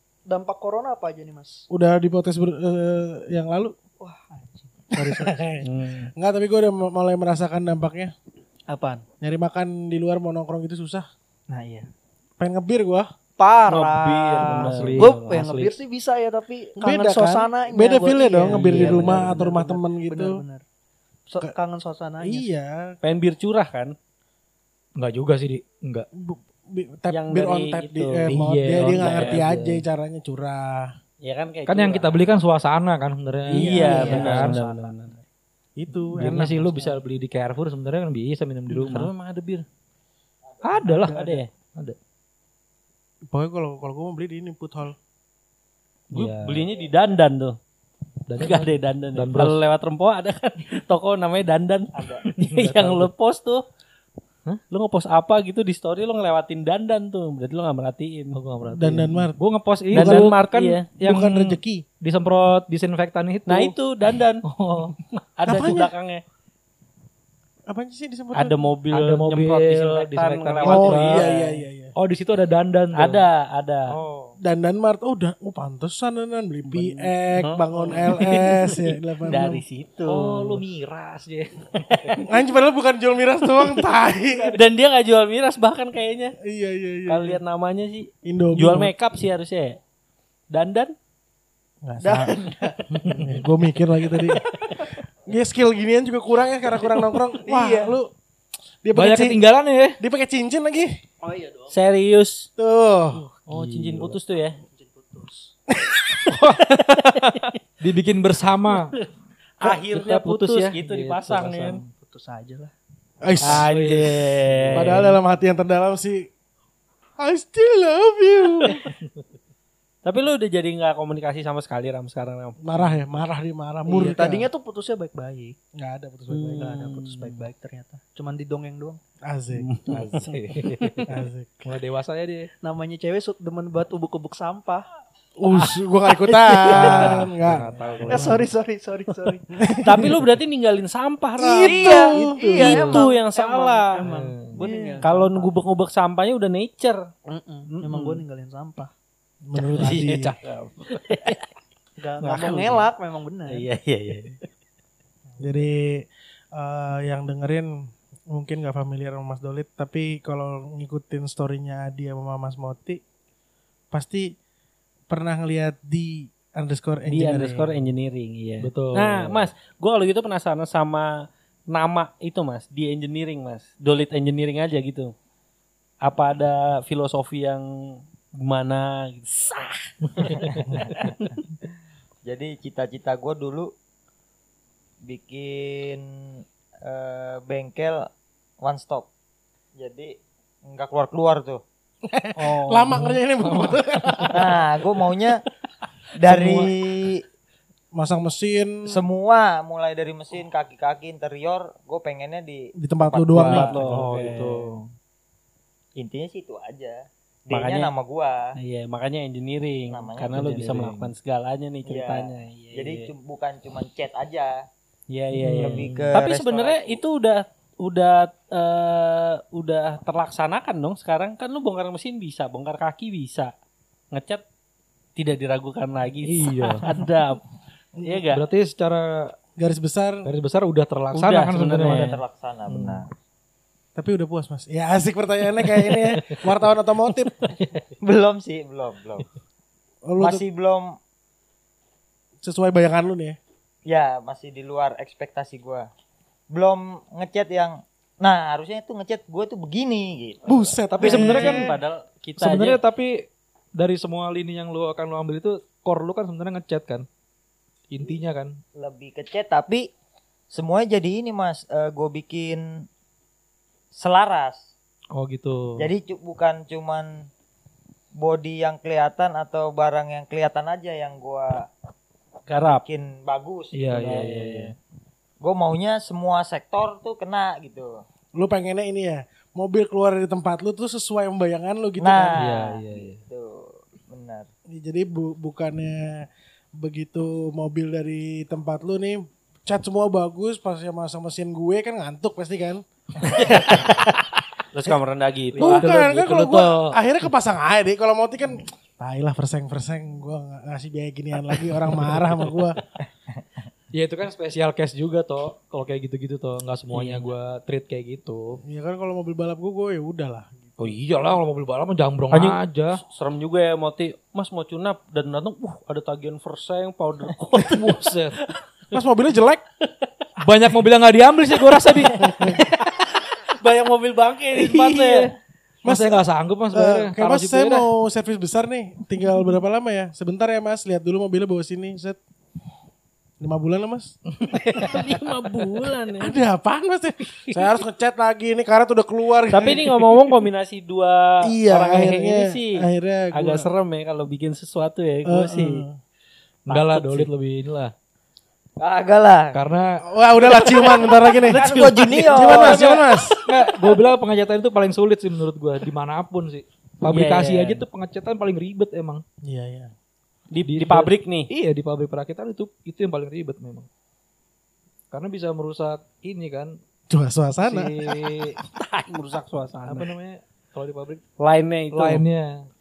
dampak corona apa aja nih mas? Udah di podcast ber- eh, yang lalu. Wah anjing. Sorry, sorry. Hmm. Enggak, tapi gue udah mulai merasakan dampaknya. Apaan? Nyari makan di luar mau nongkrong gitu susah. Nah iya. Pengen ngebir gua. Parah. Ngebir, bener. Asli. Gue pengen ngebir sih bisa ya tapi kangen Beda kan? suasana. Beda feel-nya dong ngebir di Iya, rumah benar, atau rumah benar. temen gitu. Benar, benar. So, kangen suasananya. sih. Iya. Pengen bir curah kan? Enggak juga sih, Di. Enggak. Bu- bi- tap Yang bir on tap di itu. eh, mau- Iya, dia dia nggak ngerti aja caranya curah. Ya kan kayak Kan yang curah. kita beli kan suasana kan sebenarnya. Iya, Iya, benar, kan? benar, benar. Itu Birnya enak. sih lu bisa beli di Carrefour sebenarnya kan bisa minum di rumah. memang ada bir. Ada lah. Ada ya? Pokoknya kalau kalau gue mau beli di ini put hall. Gue Iya. belinya di Dandan tuh. Dan Gak ada dandan. Dan ya. Bros. Kalau lewat Rempoa ada kan toko namanya Dandan. Ada. yang lo post tuh. Hah? Lu ngepost apa gitu di story lu ngelewatin dandan tuh. Berarti lu gak merhatiin. Oh, gua nggak Dan dan Mart. Gue ngepost ini Dan bukan- Denmark, kan iya. yang Bukan rezeki. disemprot disinfektan itu. Nah itu dandan. Oh, ada di Apanya? belakangnya. Apaan sih disebut? Ada mobil, Ada mobil nyemprot disinfektan, disinfektan. Oh Ada. iya iya iya iya. oh di situ ada dandan tuh. Ada, ada. Oh. Dan dan Mart. Oh, dan oh pantesan dan beli PX, Hah? bangun LS ya 86. Dari situ. Oh, lu miras ya. Anjing padahal bukan jual miras doang, tai. Dan dia nggak jual miras bahkan kayaknya. iya iya iya. Kalau lihat namanya sih Indomie. jual makeup sih harusnya. ya. Dandan Enggak salah. Gue mikir lagi tadi. Ya skill ginian juga kurang ya karena kurang nongkrong. Wah, Iya. lu dia pakai Banyak cin- ketinggalan ya. dia pakai cincin lagi. Oh iya dong. serius. Tuh. Oh, cincin putus tuh ya. Dibikin bersama. Akhirnya putus putus, ya. gitu Gitu, dipasang pasang. kan. Putus aja lah. Ais. Anjir. Padahal dalam hati yang terdalam sih I still love you. Tapi lu udah jadi nggak komunikasi sama sekali Ram sekarang Ram. marah ya, marah dia marah. Iya, tadinya tuh putusnya baik-baik. nggak ada putus baik-baik. Gak ada putus baik-baik ternyata. Cuman didongeng doang. Asik, Asik. asik. Mulai dewasa ya dia. Namanya cewek suka demen buat ubuk-ubuk sampah. Us, gua gak ikutan. Enggak. Eh sorry sorry sorry sorry. Tapi lu berarti ninggalin sampah Ram. Itu. Iya, Itu emang, yang salah. Emang. Gue Iya. ninggalin. Kalau ngubek-ngubek sampahnya udah nature. Mm-mm. Emang gue ninggalin sampah. Menurut Iya, Adi. cakep. Gak, gak mau ngelak memang benar. Iya, iya, iya. Jadi eh, yang dengerin mungkin gak familiar sama Mas Dolit, tapi kalau ngikutin storynya dia sama Mas Moti, pasti pernah ngeliat di underscore Di engineering. underscore engineering, iya. Betul. Nah, Mas, gua kalau gitu penasaran sama nama itu, Mas. Di engineering, Mas. Dolit engineering aja gitu. Apa ada filosofi yang gimana gitu? Sah. Jadi cita-cita gue dulu bikin eh, bengkel one stop. Jadi nggak keluar-keluar tuh. Oh. Lama kerjanya Bu. Nah, gue maunya dari Masang mesin semua mulai dari mesin, kaki-kaki, interior, gue pengennya di di tempat lu Tempat doang. gua. nih. Tempat lo. Oh, gitu. intinya sih itu aja. Makanya- nama gua. Iya, makanya engineering. Namanya Karena lo bisa engineering. melakukan segalanya nih ceritanya. Iya, Jadi iya. bukan cuma chat aja, Iya, iya, iya. lebih ke Tapi sebenarnya itu udah udah eh, udah terlaksanakan dong sekarang kan lu bongkar mesin bisa, bongkar kaki bisa. Ngecat tidak diragukan lagi. Iya. Ada. Iya gak? Berarti secara Garis besar, garis besar udah terlaksana Udah kan sebenarnya. sebenarnya. udah terlaksana benar. Tapi udah puas Mas. Ya asik pertanyaannya kayak ini ya. Wartawan otomotif. belum sih, belum, belum. Oh, lu tuh Masih belum sesuai bayangan lu nih ya. ya, masih di luar ekspektasi gua. Belum ngechat yang nah, harusnya itu ngechat gua tuh begini gitu. Buset. Tapi sebenarnya kan padahal kita sebenarnya aja tapi dari semua lini yang lu akan lu ambil itu core lu kan sebenarnya ngechat kan. Intinya kan. Lebih ke chat tapi semuanya jadi ini Mas, eh, gua bikin selaras. Oh gitu. Jadi bukan cuman body yang kelihatan atau barang yang kelihatan aja yang gua garap. bikin bagus Iya gitu iya kan. iya iya. Gue maunya semua sektor tuh kena gitu. lu pengennya ini ya. Mobil keluar dari tempat lu tuh sesuai bayangan lu gitu nah, kan. Iya iya iya. itu benar. Jadi bu- bukannya begitu mobil dari tempat lu nih cat semua bagus pas yang masang mesin gue kan ngantuk pasti kan. Terus kamar rendah gitu. Bukan kan kalau loh. akhirnya kepasang aja deh. Kalau mau kan tai lah verseng verseng gua nggak ngasih biaya ginian lagi orang marah sama gua. Ya itu kan spesial case juga toh. Kalau kayak gitu-gitu toh, nggak semuanya gua treat kayak gitu. Ya kan kalau mobil balap gua gua ya udahlah. Oh iyalah kalau mobil balap mah jambrong Anjing. aja. Serem juga ya Moti. Mas mau tunap dan datang, uh ada tagihan verseng, powder coat. Buset. Mas mobilnya jelek. Banyak mobil yang nggak diambil sih gua rasa di. Banyak mobil bangke di tempatnya. Iya. Mas saya nggak sanggup mas kayak Taruh mas saya dah. mau servis besar nih. Tinggal berapa lama ya? Sebentar ya mas. Lihat dulu mobilnya bawa sini. Set. Lima bulan lah mas. Lima bulan ya. Ada apaan mas? Saya harus ngechat lagi. Ini karet udah keluar. Tapi ini ngomong-ngomong kombinasi dua iya orang akhirnya ini sih akhirnya gua, agak serem ya kalau bikin sesuatu ya. Gue eh. sih. Enggak lah Dolit lebih inilah. Kagak lah. Karena Wah udahlah ciuman bentar lagi nih. Kan gua junior. Ciuman mas, ciuman mas. Nggak, gue bilang pengecatan itu paling sulit sih menurut gue di mana pun sih. Fabrikasi Iya, iya. aja tuh pengecatan paling ribet emang. Iya iya. Di, di, pabrik nih. Iya di pabrik perakitan itu itu yang paling ribet memang. Karena bisa merusak ini kan Coba suasana. si merusak suasana. apa namanya kalau di pabrik Lainnya itu. lainnya